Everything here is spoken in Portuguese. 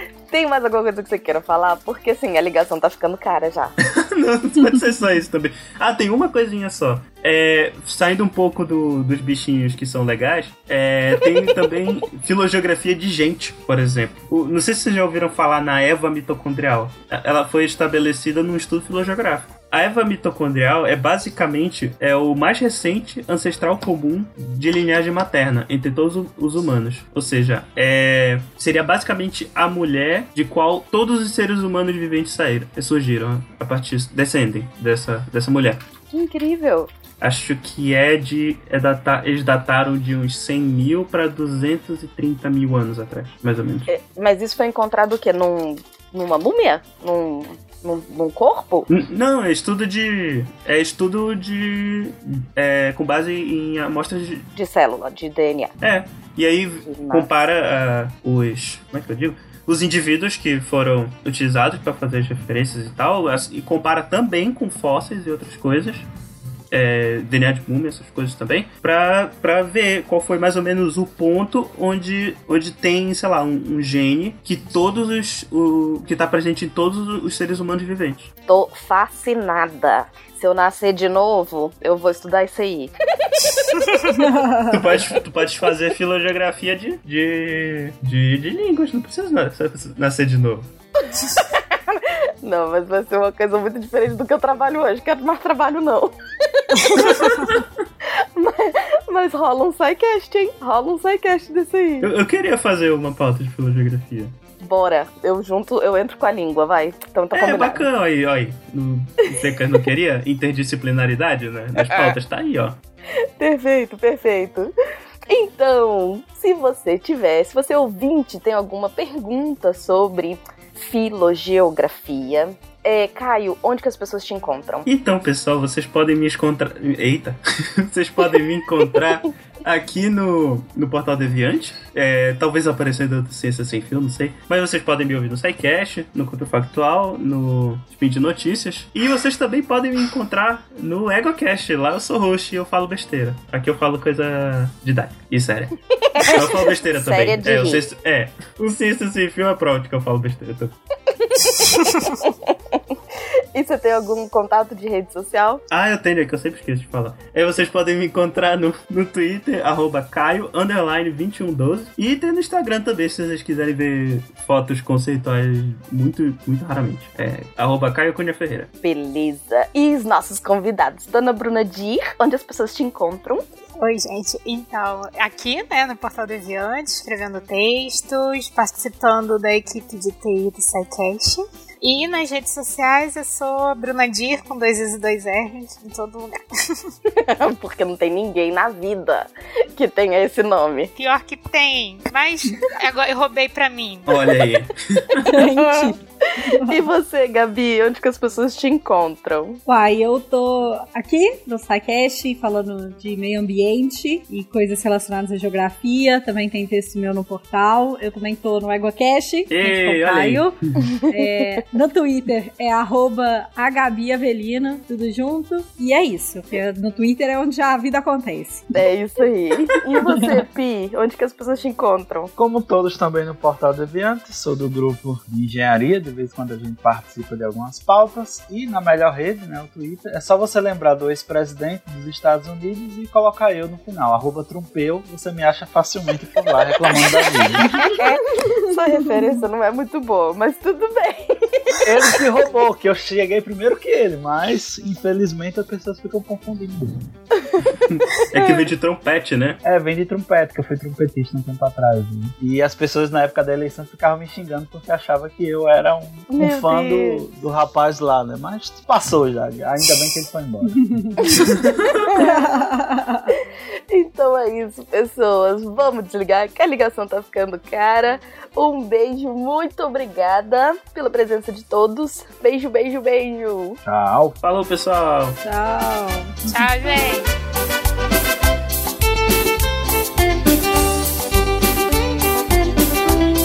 Tem mais alguma coisa que você queira falar? Porque assim, a ligação tá ficando cara já. não, não pode ser só isso também. Ah, tem uma coisinha só. É, saindo um pouco do- dos bichinhos que são legais, é, tem também filogeografia de gente, por exemplo. O- não sei se vocês já ouviram falar na Eva mitocondrial. Ela foi estabelecida num estudo filogeográfico. A Eva mitocondrial é basicamente é o mais recente ancestral comum de linhagem materna entre todos os humanos. Ou seja, é, seria basicamente a mulher de qual todos os seres humanos viventes saíram, surgiram a partir descendem dessa, dessa mulher. Que incrível! Acho que é de. É data, eles dataram de uns 100 mil para 230 mil anos atrás, mais ou menos. É, Mas isso foi encontrado o quê? Num, numa múmia? Num, num, num corpo? Não, é estudo de. É estudo de. É, com base em amostras de. De célula, de DNA. É. E aí massa. compara ah, os. Como é que eu digo? Os indivíduos que foram utilizados para fazer as referências e tal, e compara também com fósseis e outras coisas. É, DNA de múmia, essas coisas também, pra, pra ver qual foi mais ou menos o ponto onde, onde tem, sei lá, um, um gene que todos os. O, que tá presente em todos os seres humanos viventes. Tô fascinada. Se eu nascer de novo, eu vou estudar isso aí. tu, pode, tu pode fazer filogeografia de, de, de, de línguas, não precisa nascer, nascer de novo. Não, mas vai ser uma coisa muito diferente do que eu trabalho hoje. Quero mais trabalho, não. mas, mas rola um sidecast, hein? Rola um sidecast desse aí. Eu, eu queria fazer uma pauta de filogeografia. Bora, eu junto, eu entro com a língua, vai. Então tá É combinado. bacana, aí, ó. você não queria interdisciplinaridade, né? Nas pautas, tá aí, ó. Perfeito, perfeito. Então, se você tiver, se você ouvinte tem alguma pergunta sobre filogeografia, é, Caio, onde que as pessoas te encontram? Então, pessoal, vocês podem me encontrar. Eita! vocês podem me encontrar aqui no, no Portal Deviante. É, talvez aparecendo do Ciência Sem Fio, não sei. Mas vocês podem me ouvir no SciCast, no Contrafactual, no Spin de Notícias. E vocês também podem me encontrar no EgoCast. Lá eu sou host e eu falo besteira. Aqui eu falo coisa didática e séria. Eu falo besteira também. Séria de é, o. Ciência- é, o Ciência Sem Fio é prova de que eu falo besteira também. E você tem algum contato de rede social? Ah, eu tenho, é que eu sempre esqueço de falar. Aí vocês podem me encontrar no, no Twitter, arroba Caio, underline 2112. E tem no Instagram também, se vocês quiserem ver fotos conceituais muito, muito raramente. É arroba Caio Cunha Ferreira. Beleza. E os nossos convidados? Dona Bruna Dir, onde as pessoas te encontram? Oi, gente. Então, aqui, né, no Portal Deviante, escrevendo textos, participando da equipe de TI do SciCast. E nas redes sociais eu sou Bruna Dir, com dois Is e dois R's, em todo lugar. Porque não tem ninguém na vida que tenha esse nome. Pior que tem, mas agora eu roubei pra mim. Olha aí. e você, Gabi, onde que as pessoas te encontram? Uai, eu tô aqui no SciCast falando de meio ambiente e coisas relacionadas à geografia. Também tem texto meu no portal. Eu também tô no EgoCast, Ei, o olha aí. Caio. É, no Twitter é arroba a Gabi Avelina, tudo junto. E é isso, porque no Twitter é onde a vida acontece. É isso aí. E você, Pi, onde que as pessoas te encontram? Como todos também no Portal Deviante, sou do grupo de engenharia, de vez vez quando a gente participa de algumas pautas. E na melhor rede, né, o Twitter, é só você lembrar do ex-presidente dos Estados Unidos e colocar eu no final. Arroba Trumpeu, você me acha facilmente por lá reclamando da vida. Essa referência não é muito boa, mas tudo bem. Ele que roubou, que eu cheguei primeiro que ele, mas infelizmente as pessoas ficam confundindo. É que vem de trompete, né? É, vem de trompete, que eu fui trompetista um tempo atrás. né? E as pessoas na época da eleição ficavam me xingando porque achavam que eu era um, um fã do, do rapaz lá, né? Mas passou já, ainda bem que ele foi embora. Então é isso, pessoas. Vamos desligar, que a ligação tá ficando cara. Um beijo, muito obrigada pela presença de todos. Beijo, beijo, beijo. Tchau. Falou, pessoal. Tchau. Tchau, gente.